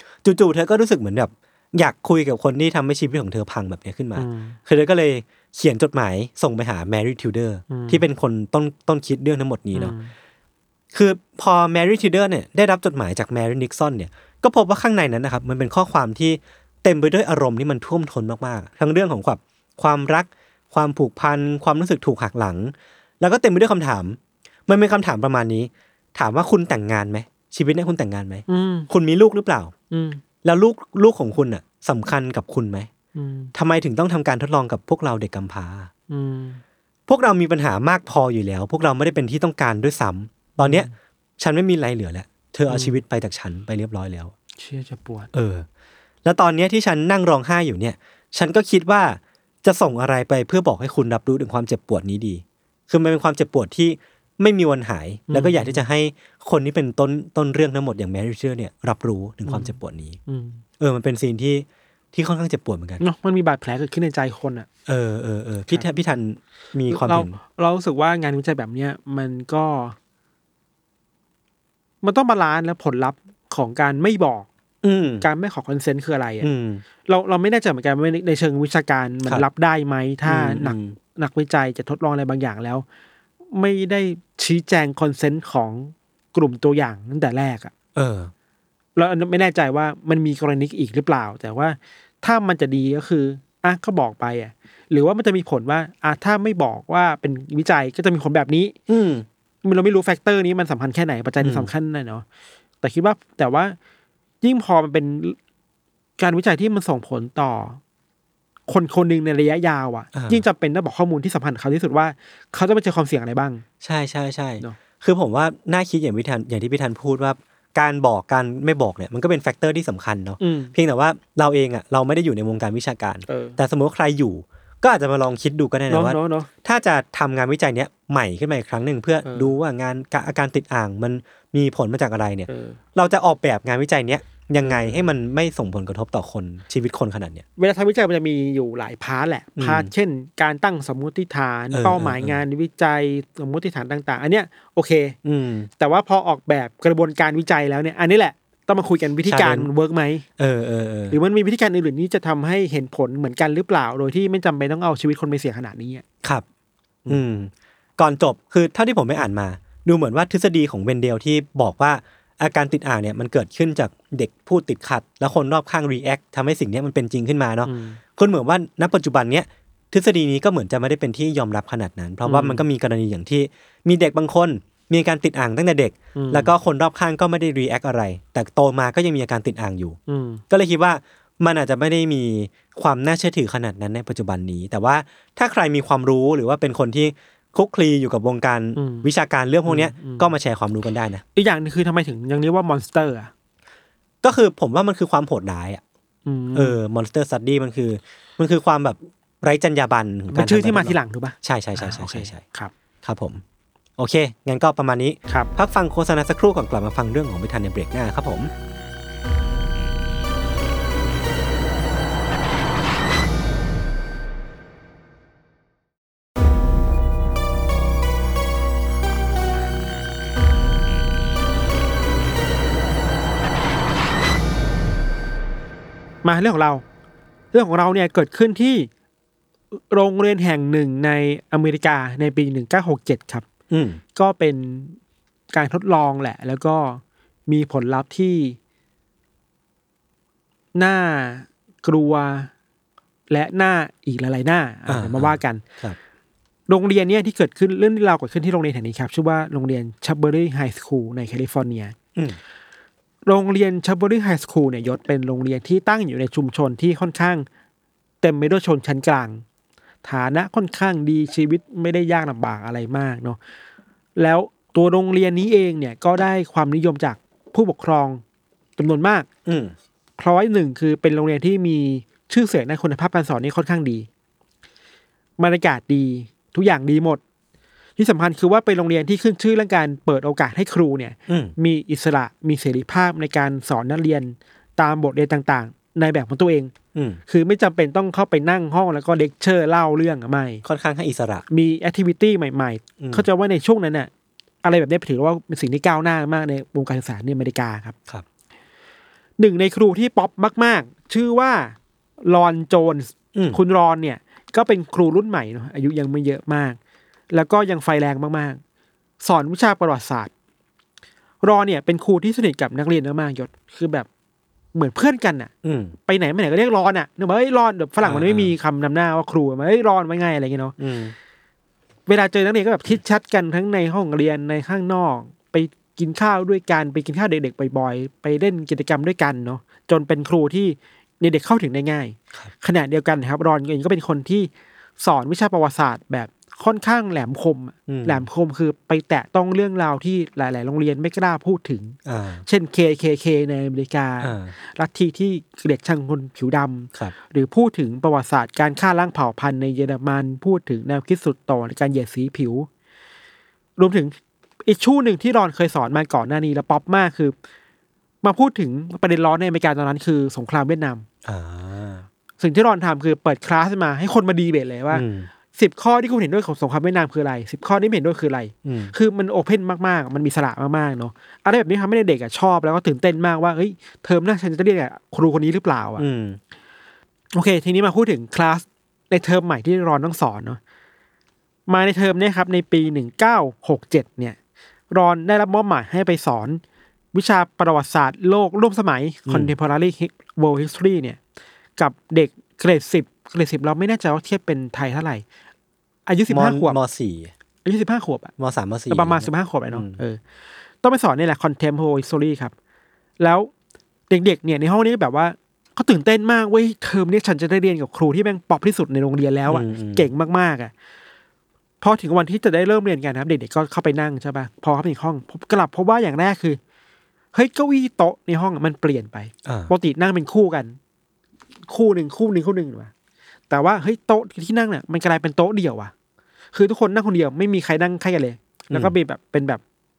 จู่ๆเธอก็รู้สึกเหมือนแบบอยากคุยกับคนที่ทำให้ชีวิตของเธอพังแบบเนี้ยขึ้นมา อืม คือเธอก็เลยเขียนจดหมายส่งไปหาแมรี่ทิวเดอร์ อืม ที่เป็นคนต้นต้นคิดเรื่องทั้งหมดนี้เนาะคือพอแมรี่ทิวเดอร์เนี่ยได้รับจดหมายจากแมรี่นิกซอนเนี่ยก็พบว่าข้างในนั้นนะครับมันเป็นข้อความที่เต็มไปด้วยอารมณ์ที่มันท่วมท้นมากๆ ทั้งเรื่องของความความรัก ความผูกพัน ความรู้สึกถูกหักหลัง แล้วก็เต็มไปด้วยคำถาม มันเป็นคำถามประมาณนี้ ถามว่าคุณแต่งงานไหมชีวิตเนี่ยคุณแต่งงานไหม อืม คุณมีลูกหรือเปล่า อืม แล้วลูกลูกของคุณอ่ะสำคัญกับคุณไหม อืม ทำไมถึงต้องทำการทดลองกับพวกเราเด็กกำพร้า อืม พวกเรามีปัญหามากพออยู่แล้ว พวกเราไม่ได้เป็นที่ต้องการด้วยซ้ำตอนเนี้ย ฉันไม่มีอะไรเหลือแล้ว เธอเอาชีวิตไปจากฉันไปเรียบร้อยแล้ว เชื่อจะปวด เออ แล้วตอนเนี้ยที่ฉันนั่งร้องไห้อยู่เนี่ย ฉันก็คิดว่าจะส่งอะไรไปเพื่อบอกให้คุณรับรู้ถึงความเจ็บปวดนี้ดี คือมันเป็นความเจ็บปวดที่ไม่มีวันหาย แล้วก็อยากที่จะให้คนที่เป็นต้นต้นเรื่องทั้งหมดอย่างแมรี่เชอร์เนี่ยรับรู้ถึงความเจ็บปวดนี้ อืม เออ มันเป็นซีนที่ที่ค่อนข้างเจ็บปวดเหมือนกัน เนาะมันมีบาดแผลเกิดขึ้นในใจคนอ่ะ เออเออเออพี่ทันพี่ทันมีความ เรา เห็น เรารู้สึกว่างานวิจัยแบบเนี้ยมันก็ มันต้องบาลานซ์และผลลัพธ์ของการไม่บอก อืม การไม่ขอคอนเซนต์คืออะไรอะ อืม เราเราไม่แน่ใจเหมือนกันว่าในในเชิงวิชาการมัน ครับ รับได้ไหมถ้า อืม หนัก อืม นักวิจัยจะทดลองอะไรบางอย่างแล้ว ไม่ได้ชี้แจงคอนเซนต์ของกลุ่มตัวอย่างตั้งแต่แรกอะ เออ เราไม่แน่ใจว่ามันมีกรณีอีกหรือเปล่า แต่ว่าถ้ามันจะดีก็คืออ่ะก็บอกไปอ่ะ หรือว่ามันจะมีผลว่าอ่ะถ้าไม่บอกว่าเป็นวิจัยก็จะมีผลแบบนี้ อืม มันเราไม่รู้แฟกเตอร์นี้มันสำคัญแค่ไหน ปัจจัย อื ที่ ม สำคัญไหนเนาะแต่คิดว่าแต่ว่ายิ่งพอมันเป็นการวิจัยที่มันส่งผลต่อ คนคนหนึ่งในระยะยาวอะ อ่ายิ่ ยิ่งจำเป็นต้องบอกข้อมูลที่สำคัญกับเขาที่สุดว่า เขาจะไปเจอความเสี่ยงอะไรบ้าง ใช่ใช่ใช่ เนอะ คือผมว่าน่าคิดอย่างพิธันอย่างที่พิธันพูดว่า การบอกการไม่บอกเนี่ยมันก็เป็นแฟกเตอร์ที่สำคัญเนาะ อืม เพียงแต่ว่าเราเองอะเราไม่ได้อยู่ในวงการวิชาการ เออ แต่สมมติว่าใครอยู่ ก็อาจจะมาลองคิดดูก็ได้นะ เนาะ ว่า เนาะเนาะ ถ้าจะทำงานวิจัยเนี้ยใหม่ขึ้นมาอีกครั้งหนึ่งเพื่อ เออ ดูว่างานกะอาการติดอ่างมันมีผลมาจากอะไรเนี่ย เออ เราจะออกแบบงานวิจัยเนี้ยยังไงให้มันไม่ส่งผลกระทบต่อคนชีวิตคนขนาดเนี้ย เวลาทำวิจัยมันจะมีอยู่หลายพาร์ทแหละ อืม พาร์ทเช่น การตั้งสมมติฐาน เออ เป้าหมาย เออเออ งานวิจัยสมมติฐานต่าง ๆ อันเนี้ยโอเค อืม แต่ว่าพอออกแบบกระบวนการวิจัยแล้วเนี่ย อันนี้แหละต้องมาคุยกันวิธีการมันเวิร์กไหม เออเออเออ หรือมันมีวิธีการอื่นๆที่จะทำให้เห็นผลเหมือนกันหรือเปล่า โดยที่ไม่จำเป็นต้องเอาชีวิตคนไปเสียขนาดนี้อะ ครับ อืม ก่อนจบคือเท่าที่ผมไปอ่านมา ดูเหมือนว่าทฤษฎีของเวนเดลที่บอกว่าอาการติดอ่างเนี่ยมันเกิดขึ้นจากเด็กพูดติดขัด แล้วคนรอบข้างรีแอคทำให้สิ่งเนี้ยมันเป็นจริงขึ้นมาเนาะคุณเหมือนว่าณปัจจุบันเนี้ยทฤษฎีนี้ก็เหมือนจะไม่ได้เป็นที่ยอมรับขนาดนั้น เพราะว่ามันก็มีกรณีอย่างที่มีเด็กบางคน มีอาการติดอ่างตั้งแต่เด็ก แล้วก็คนรอบข้างก็ไม่ได้รีแอคอะไร แต่โตมาก็ยังมีอาการติดอ่างอยู่ อืม ก็เลยคิดว่ามันอาจจะไม่ได้มีความน่าเชื่อถือขนาดนั้นในปัจจุบันนี้ แต่ว่าถ้าใครมีความรู้หรือว่าเป็นคนที่คลุกคลีอยู่กับวงการ อืม วิชาการเรื่องพวกเนี้ยก็มาแชร์ความรู้กันได้นะ อีกอย่างหนึงคือทำไมถึงยังเรียกว่ามอนสเตอร์อ่ะ ก็คือผมว่ามันคือความโหดร้ายอ่ะ อืม เออมอนสเตอร์สตดี้มันคือ มันคือความแบบไร้จรรยาบรรณขงก เป็น ร ชื่อที่มาทีหลังถูกปะ ใช่ใช่ใช่ใช่ อ่าโอเค ใช่ใช่ ครับ ครับผม โอเค งั้นก็ประมาณนี้ ครับ พักฟังโฆษณาสักครู่ก่อนกลับมาฟังเรื่องของพิธันในเบรกหน้าครับผม มาเรื่องของเรา เรื่องของเราเนี่ยเกิดขึ้นที่โรงเรียนแห่งหนึ่งในอเมริกาในปี 1967 ครับ อืม ก็เป็นการทดลองแหละ แล้วก็ มีผลลัพธ์ที่ น่ากลัว และหน้าอีกหลายๆหน้าอ่ะ อ่า เดี๋ยวมาว่ากัน ครับ โรงเรียนเนี่ยที่เกิดขึ้นเรื่องที่เราวเกิดขึ้นที่โรงเรียนแห่งนี้ครับ ชื่อว่าโรงเรียนชับเบอรี่ไฮสคูลในแคลิฟอร์เนีย อืม โรงเรียนชับเบอรี่ไฮสคูลเนี่ยยศเป็นโรงเรียนที่ตั้งอยู่ในชุมชนที่ค่อนข้าง เต็มไปด้วยชนชั้นกลาง ฐานะค่อนข้างดีชีวิตไม่ได้ยากลำบากอะไรมากเนาะแล้วตัวโรงเรียนนี้เองเนี่ยก็ได้ความนิยมจากผู้ปกครองจำนวนมาก อืม คล้อยหนึ่งคือเป็นโรงเรียนที่มีชื่อเสียงในคุณภาพการสอนนี่ค่อนข้างดีบรรยากาศดีทุกอย่างดีหมด ที่สำคัญคือว่าเป็นโรงเรียนที่ขึ้นชื่อเรื่องการเปิดโอกาสให้ครูเนี่ย อืม มีอิสระมีเสรีภาพในการสอนนักเรียนตามบทเรียนต่างๆ ในแบบของตัวเอง อืม คือไม่จำเป็นต้องเข้าไปนั่งห้องแล้วก็เลคเชอร์เล่าเรื่องอะไม่ ค่อนข้างให้อิสระ มีแอคทิวิตี้ใหม่ อืม ๆ เข้าใจว่าในช่วงนั้นน่ะอะไรแบบนี้ถือว่าเป็นสิ่งที่ก้าวหน้ามากในวงการศึกษาในอเมริกาครับ ครับ หนึ่งในครูที่ป๊อปมาก ๆ ชื่อว่าลอนโจนส์ อืม คุณรอนเนี่ย ก็เป็นครูรุ่นใหม่เนอะอายุยังไม่เยอะมาก แล้วก็ยังไฟแรงมาก ๆ สอนวิชาประวัติศาสตร์ รอนเนี่ยเป็นครูที่สนิทกับนักเรียนมากๆยศคือแบบเหมือนเพื่อนกันน่ะ อืม ไปไหนมาไหนก็เรียกรอนอ่ะเนอะเฮ้ยรอนแบบฝรั่งมัน อ่า ไม่มีคำนำหน้าว่าครูมาเฮ้ยรอนไว้ไงอะไรอย่างเงี้ยเนาะ อืม เวลาเจอนักเรียนก็แบบชิดชัดกันทั้งในห้องเรียนในข้างนอก ไปกินข้าวด้วยกันไปกินข้าวเด็กๆบ่อยๆไปเล่นกิจกรรมด้วยกันเนาะจนเป็นครูที่เด็กๆเข้าถึงได้ง่าย ขณะเดียวกันนะครับรอนเองก็เป็นคนที่สอนวิชาประวัติศาสตร์ แบบค่อนข้างแหลมคมอะ อืม แหลมคมคือไปแตะต้องเรื่องราวที่หลาย ๆ โรงเรียนไม่กล้าพูดถึง อ่า เช่น KKK ในอเมริกา อ่า ลัทธิที่เกลียดชังคนผิวดำ ครับ หรือพูดถึงประวัติศาสตร์การฆ่าล้างเผ่าพันธุ์ในเยอรมันพูดถึงแนวคิดสุดโต่งในการเหยียดสีผิว รวมถึงอีกชู่หนึ่งที่รอนเคยสอนมาก่อนหน้านี้แล้วป๊อปมากคือ มาพูดถึงประเด็นร้อนในอเมริกาตอนนั้นคือสงครามเวียดนาม อ่า สิ่งที่รอนทำคือเปิดคลาสมาให้คนมาดีเบตเลยว่า อืม สิบข้อที่คุณเห็นด้วยของสงครามเวียดนามคืออะไรสิบข้อที่ไม่เห็นด้วยคืออะไร อืม คือมันโอเพนมากๆ มันมีสระมากๆเนาะอะไรแบบนี้ทำให้เด็กๆอะชอบแล้วก็ตื่นเต้นมากว่าเฮ้ยเทอมหน้าฉันจะเรียนกับครูคนนี้หรือเปล่าอะ อืม โอเค ทีนี้มาพูดถึงคลาสในเทอมใหม่ที่รอนต้องสอนเนาะมาในเทอมเนี่ยครับในปี 1967 เนี่ย รอนได้รับมอบหมายให้ไปสอน วิชาประวัติศาสตร์โลกร่วมสมัย contemporary Hi- world history เนี่ย กับเด็กเกรดสิบเกรดสิบเราไม่แน่ใจว่าเทียบเป็นไทยเท่าไหร่ อายุสิบ ม ห้าขวบ มสี่ อายุสิบห้าขวบอะ มสามมสี่ ประมาณสิบห้าขวบไอ้เนาะ อืม เออต้องไปสอนนี่แหละคอนเทมโพสตอรี่ครับ แล้วเด็กๆ เนี่ยในห้องนี้แบบว่าเขาตื่นเต้นมากเว้ยเทอมนี้ฉันจะได้เรียนกับครูที่แม่งป๊อปที่สุดในโรงเรียนแล้วอ่ะเก่งมากๆอ่ะพอถึงวันที่จะได้เริ่มเรียนกันนะครับเด็กๆก็เข้าไปนั่งใช่ปะพอเข้าไปในห้องพบกลับพบว่าอย่างแรกคือเฮ้ยเก้าอี้โต๊ะในห้องอะมันเปลี่ยนไป อ่า ปกตินั่งเป็นคู่กัน คู่หนึ่งคู่หนึ่งคู่หนึ่งหรือเปล่าแต่ว่าเฮ้ยโต๊ะที่นั่งเนี่ยมันกลายเป็นโต๊ะเดียวอ่ะ คือทุกคนนั่งคนเดียวไม่มีใครนั่งใกล้กันเลย แล้วก็มีแบบเป็นแบบ